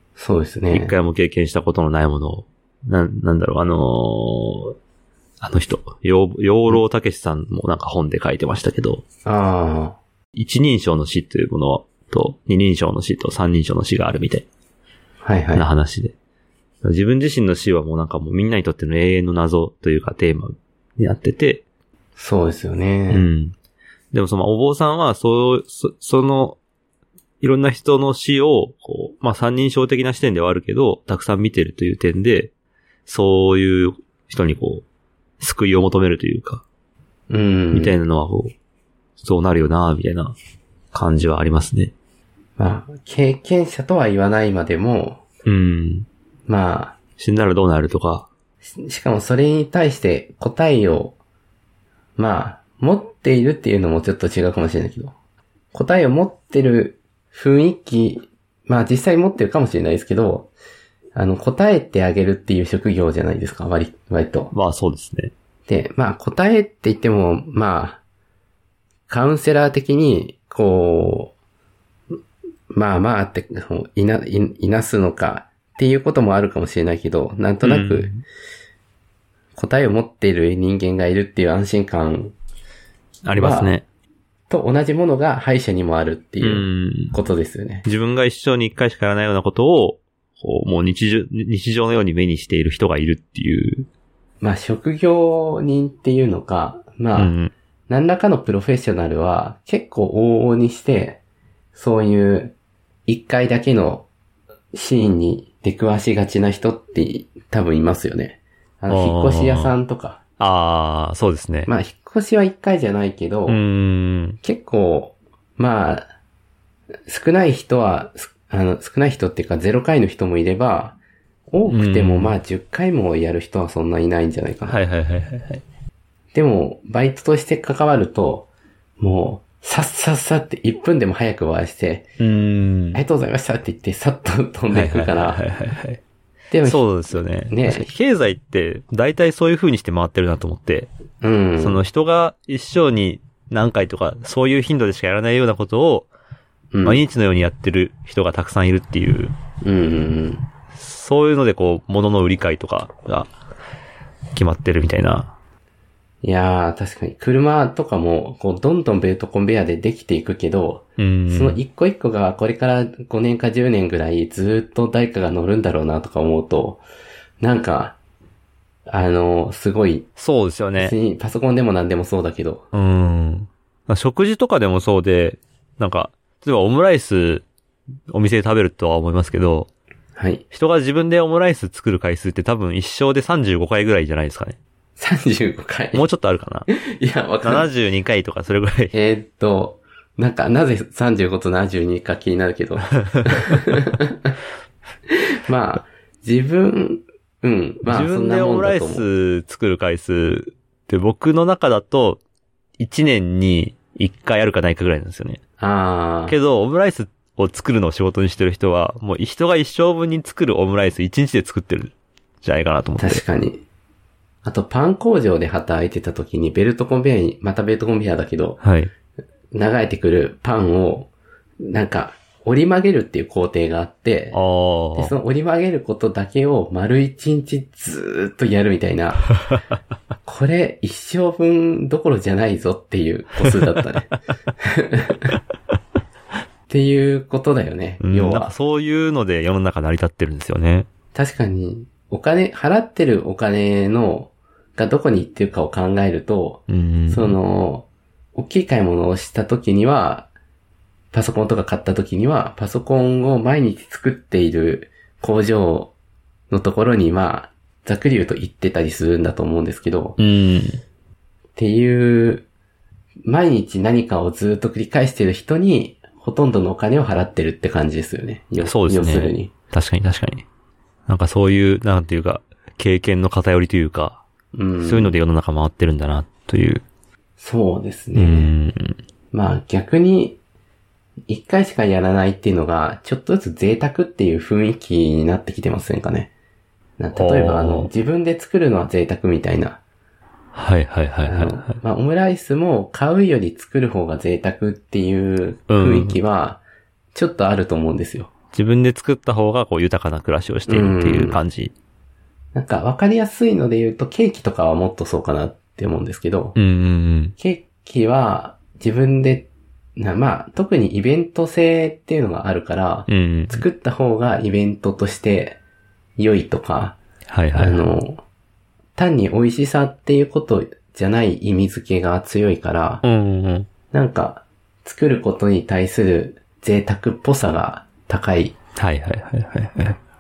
そうです一、ね。回も経験したことのないものを、な、なんだろう、あのーあの人、養養老たけしさんもなんか本で書いてましたけど、あ一人称の死というものと、二人称の死と三人称の死があるみたいあ。はいはいな。話で。自分自身の死はもうなんかもうみんなにとっての永遠の謎というかテーマになってて、そうですよね。うん。でもそのお坊さんは、そう、そその、いろんな人の死を、こう、まあ三人称的な視点ではあるけど、たくさん見てるという点で、そういう人にこう、救いを求めるというか、うん。みたいなのはこう、そうなるよな、みたいな感じはありますね。まあ、経験者とは言わないまでも、うん。まあ、死んだらどうなるとか、ししかもそれに対して答えを、まあ、持っているっていうのもちょっと違うかもしれないけど、答えを持ってる雰囲気、まあ実際持ってるかもしれないですけど、あの、答えてあげるっていう職業じゃないですか、割、割と。まあそうですね。で、まあ答えって言っても、まあ、カウンセラー的に、こう、まあまあって、こういな、い、いなすのかっていうこともあるかもしれないけど、なんとなうくん答えを持っている人間がいるっていう安心感ありますね。と同じものが歯医者にもあるってう。いうんことですよね。自分が一生に一回しかやらないようなことを、こう、もう日常、日常のように目にしている人がいるっていう。まあ職業人っていうのか、まあ、うん。何らかのプロフェッショナルは結構往々にして、そういう一回だけのシーンに出くわしがちな人って多分いますよね。ああの、ー引っ越し屋さんとか。ああ、そうですね。まあ、引っ越しは一回じゃないけど、うーん。結構、まあ、少ない人は、すあの、少ない人っていうか0回の人もいれば、多くてもうんまあ10回もやる人はそんないないんじゃないかな。はいはいはいはいはい。でも、バイトとして関わると、もう、さっさっさって1分でも早く終わらして、うーん。ありがとうございましたって言って、さっと飛んでいくかはら。いはいはいはいではい。も、そうですよね。ね確かに経済って、大体そういう風にして回ってるなと思って、うん。その人が一生に何回とか、そういう頻度でしかやらないようなことを、うん、毎日のようにやってる人がたくさんいるっていう、うんうんそういうのでこう、物の売り買いとかが決まってるみたいな。いやー、確かに。車とかも、こう、どんどんベルトコンベヤでできていくけど、うん。その一個一個がこれから5年か10年ぐらいずーっと誰かが乗るんだろうなとか思うと、なんか、あの、すごい、そうですよね別。にパソコンでも何でもそうだけど、うん。食事とかでもそうで、なんか、例えばオムライス、お店で食べるとは思いますけど、はい。人が自分でオムライス作る回数って多分一生で35回ぐらいじゃないですかね。 35回。もうちょっとある かないや、わかんない。 ?72 回とかそれぐらい。えーっと、なんか、なぜ35と72か気になる けど。まあ、自分、うん、まあ、自分でそオんムなもラんだイと思う。ス作る回数って僕の中だと1年に1回あるかないかぐらいなんですよね。ああけ、ど、オムライスを作るのを仕事にしてる人は、もう人が一生分に作るオムライス1日で作ってるんじゃないかなと思って。確かに。あと、パン工場で働いてた時に、ベルトコンベヤに、またベルトコンベヤだけど、はい。流れてくるパンを、なんか、折り曲げるっていう工程があってあ、あ。でその折り曲げることだけを丸一日ずーっとやるみた いな。これ一生分どころじゃないぞっていう個数だったね。っていうことだよね、うん要なんかは。そういうので世の中成り立ってるんですよね。確かに、お金、払ってるお金の、がどこに行ってるかを考えると、うん。その、大きい買い物をした時には、パソコンとか買った時には、パソコンを毎日作っている工場のところに、まあ、ざっくり言うと行ってたりするんだと思うんですけど、うん。っていう、毎日何かをずっと繰り返している人に、ほとんどのお金を払ってるって感じですよね。よそうですね要するに。確かに確かに。なんかそういう、なんていうか、経験の偏りというか、うん。そういうので世の中回ってるんだな、という。そうですうね。ん。まあ逆に、一回しかやらないっていうのが、ちょっとずつ贅沢っていう雰囲気になってきてませんかね。な例えおーば、あの、自分で作るのは贅沢みたい な。はいはいはいはあいのはい。まあ、オムライスも買うより作る方が贅沢っていう雰囲気は、ちょっとあると思うんですよ。自分で作った方がこう豊かな暮らしをしているっていう感じなんかわかりやすいので言うと、ケーキとかはもっとそうかなって思うんですけど、うんうんケーキは自分で、なまあ、特にイベント性っていうのがあるから、うん。うん。作った方がイベントとして良いとか、はいはあい。の、単に美味しさっていうことじゃない意味付けが強いから、うんうん。なんか、作ることに対する贅沢っぽさが高い。はいはいはいはいはい。